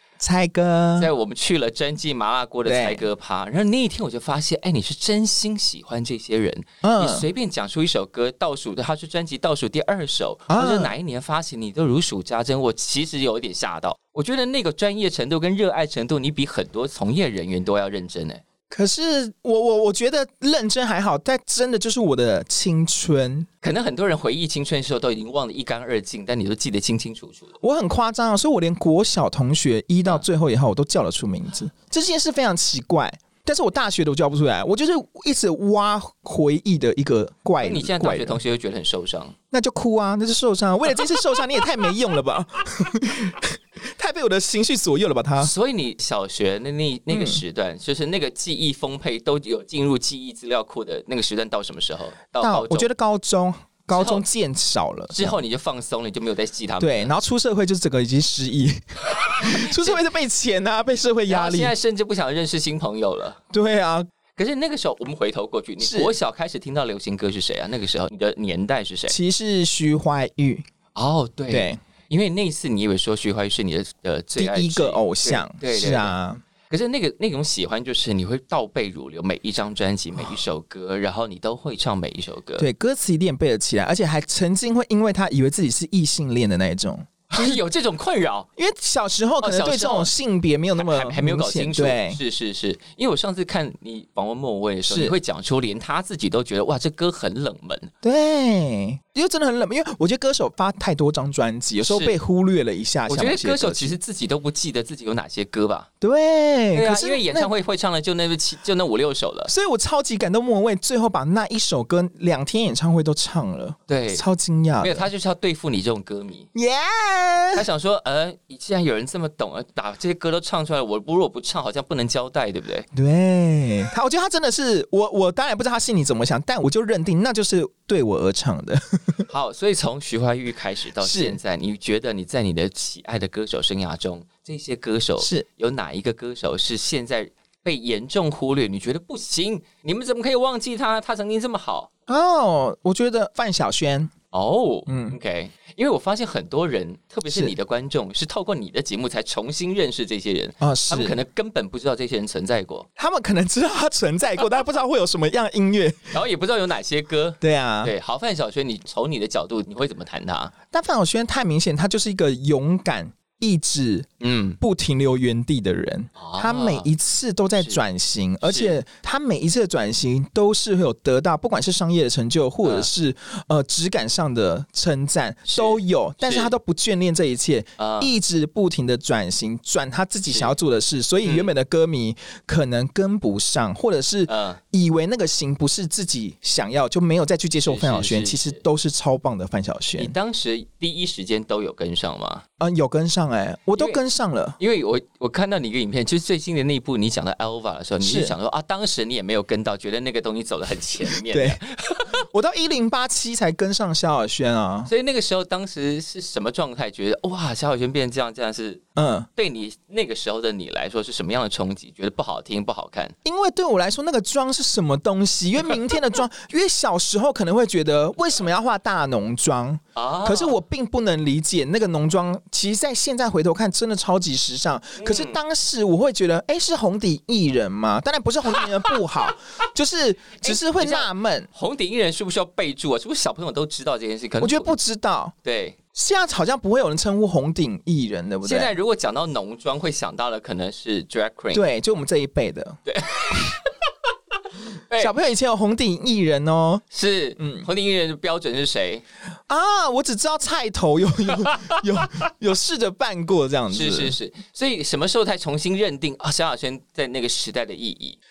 猜歌，在我们去了真记麻辣锅的嗯对猜歌趴，然后那一天我就发现，哎，你是真心喜欢这些人。你嗯，随便讲出一首歌，倒数的，他是专辑倒数第二首，啊或者哪一年发行，你都如数家珍。我其实有一点吓到，我觉得那个专业程度跟热爱程度，你比很多从业人员都要认真哎。可是我我我觉得认真还好，但真的就是我的青春。可能很多人回忆青春的时候都已经忘得一干二净，但你都记得清清楚楚的。我很夸张啊，所以我连国小同学一到最后以后，我都叫得出名字，这件事非常奇怪。但是我大学都叫不出来，我就是一直挖回忆的一个怪那人。你现在大怪学人同学会觉得很受伤。那就哭啊，那就受伤啊。为了这次 受伤，你也太没用了吧？ 太被我的情绪左右了吧？他所以你小学那那那个时段，就是那个记忆丰沛，都有进入记忆资料库的那个时段，到什么时候？到高到中，我觉得高中高中见少了之后你就放松了，你就没有再记他们。对，然后出社会就是整个已经失 忆，出社会是被钱啊，被社会然压后力现，在甚至不想认识新朋友了。对啊，可是那个时候，我们回头过去，你是国小开始听到流行歌是谁啊？那个时候你的年代是谁？歧视徐怀钰，哦，对，对，因为那一次你以为说徐怀钰是你的呃第最爱一个之偶像，对对是。啊，对可是那个那种喜欢，就是你会倒背如流，每一张专辑、每一首歌，然后你都会唱每一首歌。对，歌词一定也背得起来，而且还曾经会因为他以为自己是异性恋的那一种，就是 有这种困扰，因为小时候可能哦小对时这候种性别没有那么还还没有搞明显清楚。对，是是是，因为我上次看你访问莫文蔚的时候，是你会讲出连他自己都觉得哇，这歌很冷门。对，因为真的很冷门，因为我觉得歌手发太多张专辑，有时候是被忽略了一下。我觉得像某些歌手曲其实自己都不记得自己有哪些歌吧。对，对啊可，是因为演那唱会会唱的就那七就那五六首了。所以我超级感动莫文蔚，最后把那一首歌两天演唱会都唱了，对，超惊讶没有的。他就是要对付你这种歌迷。耶他想说，呃，既然有人这么懂，呃把这些歌都唱出来，我如果不唱，好像不能交代，对不对？对他，我觉得他真的是我，我当然不知道他心里怎么想，但我就认定那就是对我而唱的。好，所以从徐怀钰开始到是现在，你觉得你在你的喜爱的歌手生涯中，这些歌手是有哪一个歌手是现在被严重忽略？你觉得不行，你们怎么可以忘记他？他曾经这么好哦我觉得范晓萱哦。嗯嗯，OK，因为我发现很多人，特别是是你的观众，是透过你的节目才重新认识这些人。啊、是他们可能根本不知道这些人存在过，他们可能知道他存在过，但不知道会有什么样音乐。然后也不知道有哪些歌。对啊，对，好，范晓萱，你从你的角度，你会怎么谈他？但范晓萱太明显，她就是一个勇敢、意志嗯，不停留原地的人。啊她每一次都在是转型，而且她每一次的转型都是会有得到，不管是商业的成就，或者是、呃质感上的称赞嗯是都有，但是是她都不眷恋这一切，啊一直不停的转型，转她自己是想要做的事，所以原本的歌迷可能跟不上，或者是嗯以为那个型不是自己想要，就没有再去接受是范晓是萱，是其实是都是超棒的范晓萱你。当时第一时间都有跟上吗？嗯，有跟上哎、我因都为跟上了。因为我我看到你一个影片，就是最新的那一部，你讲到 Alva 的时候，你就是想说啊，当时你也没有跟到，觉得那个东西走的很前面。对，， 我到一零八七才跟上萧亚轩啊。 所以那个时候当时是什么状态？觉得哦哇，萧亚轩变这样，这样是嗯，对你那个时候的你来说是什么样的冲击？觉得不好听，不好看。因为对我来说，那个妆是什么东西？因为明天 的妆，因为小时候可能会觉得为什么要化大浓妆，啊可是我并不能理解那个浓妆，其实在现在回头看，真的超级时尚。嗯可是当时我会觉得，哎、是红底艺人吗？当然不是红底艺人不好， 就是哎只是会等一下纳闷。红顶艺人是不是要备注啊？是不是小朋友都知道这件事？可能我觉得不知道，对。现在好像不会有人称呼红顶艺人，对不对？现在如果讲到浓妆，会想到的可能是 drag queen。对，就我们这一辈的。哎、对小朋友以前有红顶艺人哦是，嗯嗯，红顶艺人的标准是谁？啊，我只知道菜头有有有 有试着办过这样子。是是是，所以什么时候才重新认定啊？萧亚轩在那个时代的意义